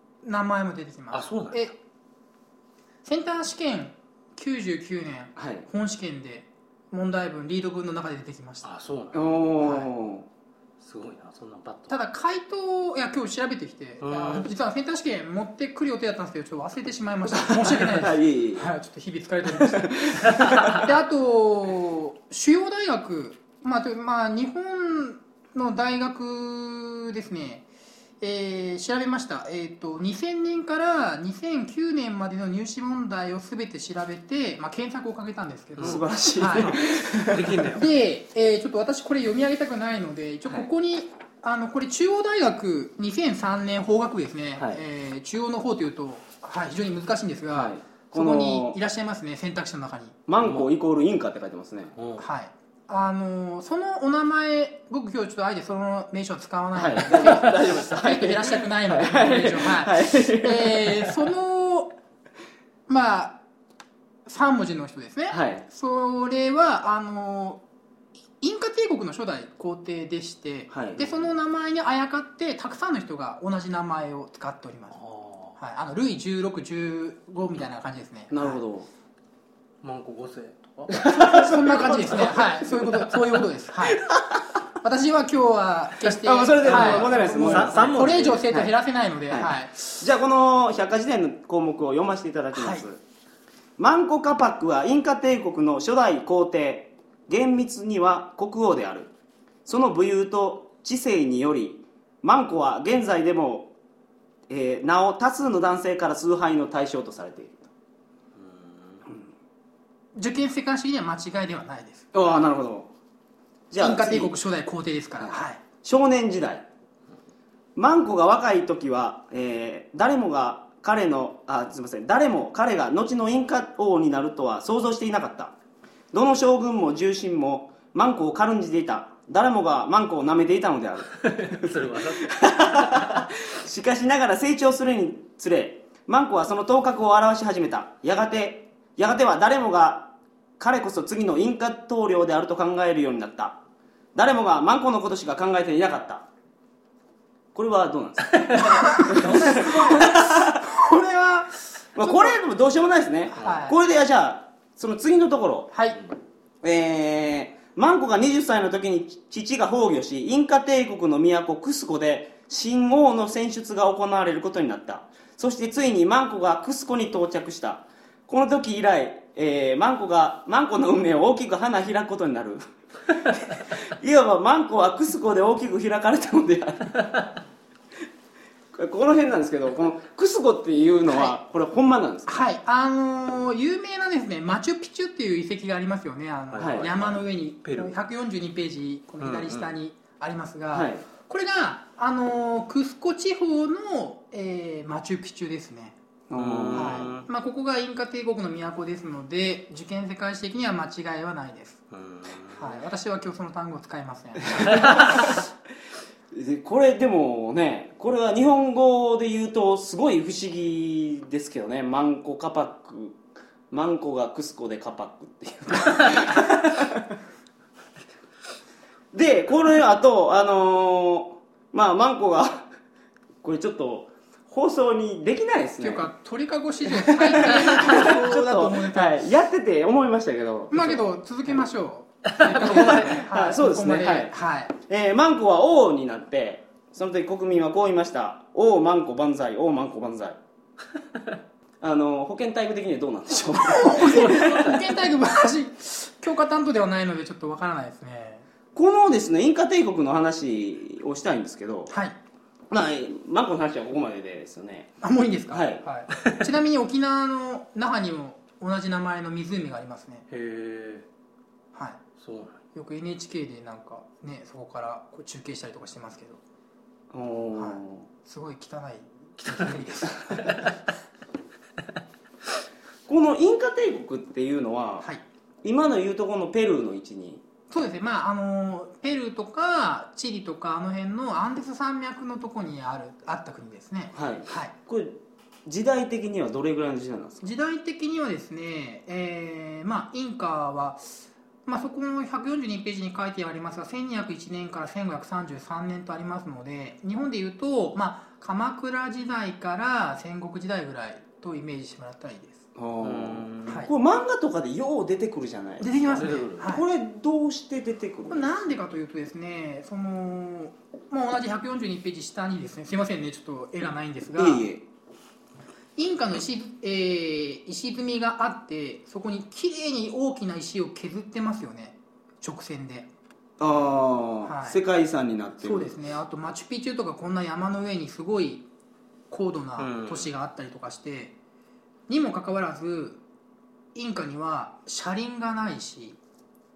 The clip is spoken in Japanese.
名前も出てきますあそうなんやえセンター試験99年はい本試験で問題文リード文の中で出てきましたあそうなおのお、すごいなそんなんパッとただ回答いや今日調べてきてうんあ実はセンター試験持ってくる予定だったんですけどちょっと忘れてしまいました申し訳ないですはいいいいいはい、ちょっと日々疲れておりま した。で、あと、主要大学、まあ、とまあ、日本の大学ですね、えー調べました。えっ、と、2000年から2009年までの入試問題をすべて調べて、まあ、検索をかけたんですけど、素晴らしい、はい、できん だよで、えーちょっと私これ読み上げたくないので、一応ここに、あの、これ中央大学2003年法学部ですね、はいえー中央の方というと、はい、非常に難しいんですが、はいそここにのいらっしゃいますね選択肢の中にマンコイコールインカって書いてますねうんはいあのーそのお名前僕今日ちょっとあえてその名称使わはないいので、大丈夫ですはいい、らっしゃくないので、はい名称はい、えーそのまあ3文字の人ですね、はいそれはあのーインカ帝国の初代皇帝でして、はいでその名前にあやかってたくさんの人が同じ名前を使っております、あはい、あのルイ1615みたいな感じですねなるはいほどあマンコ五世とかそんな感じですね。はい、そういうこと、そういうことです。はい。私は今日は決して、あそれではい問題ないです問題ないさ三問これ以上生徒減らせないので、ははいい。じゃあこの百科事典の項目を読ませていただきます、はいマンコカパックはインカ帝国の初代皇帝厳密には国王であるその武勇と知性によりマンコは現在でも、えーなお多数の男性から崇拝の対象とされている受験世界史には間違いではないです。ああなるほどインカ帝国次初代皇帝ですから、はい。少年時代マンコが若い時は、えー誰もが彼のあすいません誰も彼が後のインカ王になるとは想像していなかったどの将軍も重臣もマンコを軽んじていた誰もがマンコを舐めていたのであるそれわざとしかしながら成長するにつれマンコはその頭角を現し始めたやがてやがては誰もが彼こそ次のインカ統領であると考えるようになった誰もがマンコのことしか考えていなかったこれはどうなんですか これは、まあ、これでもどうしようもないですね、はいこれでじゃあその次のところはい。えー、マンコが20歳の時に父が崩御しインカ帝国の都クスコで新王の選出が行われることになったそしてついにマンコがクスコに到着したこの時以来、えーマンコがマンコの運命を大きく花開くことにな るいわばマンコはクスコで大きく開かれたのであるこれここの辺なんですけどこのクスコっていうのは、はこれほんまなんですかはい。あのー有名なですね、マチュピチュっていう遺跡がありますよね。あの、はい山の上に、ペルー142ページ、この左下にありますが、はいこれが、あのークスコ地方の、えーマチュピチュですね。ううんんはいまあ、ここがインカ帝国の都ですので受験世界史的には間違いはないです、 うんはい、私は今日その単語を使いませんでこれでもねこれは日本語で言うとすごい不思議ですけどねマンコカパックマンコがクスコでカパックっていう でこれあとあのーまあマンコがこれちょっと放送にできないですとねいうか鳥かご史上最大の単 ちょっ語だと、と思うんですはい、やってて思いましたけどまあけど続けましょうはいそうですねここまはいはいえーマンコは王になってその時国民はこう言いました「王マンコ万歳王マンコ万 歳」あの保健体育的にはどうなんでしょう 保健体育も私教科担当ではないのでちょっとわからないですねこのですねインカ帝国の話をしたいんですけど、はいまあ、えーマンコの話はここまでですよねあもういいんですか、はいちなみに沖縄の那覇にも同じ名前の湖がありますねへえはいそうなんやよく NHK でなんかねそこからこう中継したりとかしてますけどおーはいすごい汚い汚い ですこのインカ帝国っていうのは、はい今の言うとこのペルーの位置にそうですねまああのペルーとかチリとかあの辺のアンデス山脈のとこにあるあった国ですねはいはいこれ時代的にはどれぐらいの時代なんですか時代的にはですねえーまあインカはまあ、そこの142ページに書いてありますが1201年から1533年とありますので日本でいうと、まあ、鎌倉時代から戦国時代ぐらいとイメージしてもらったらいいですあーんはいこれ漫画とかでよう出てくるじゃない出てきますね出てくるはいこれどうして出てくるこれなんでかというとですねその、まあ、同じ142ページ下にですねすいませんねちょっと絵がないんですがいえいえインカの石,、えー石積みがあってそこに綺麗に大きな石を削ってますよね直線でああ、はい世界遺産になってるそうですねあとマチュピチュとかこんな山の上にすごい高度な都市があったりとかして、にもかかわらずインカには車輪がないし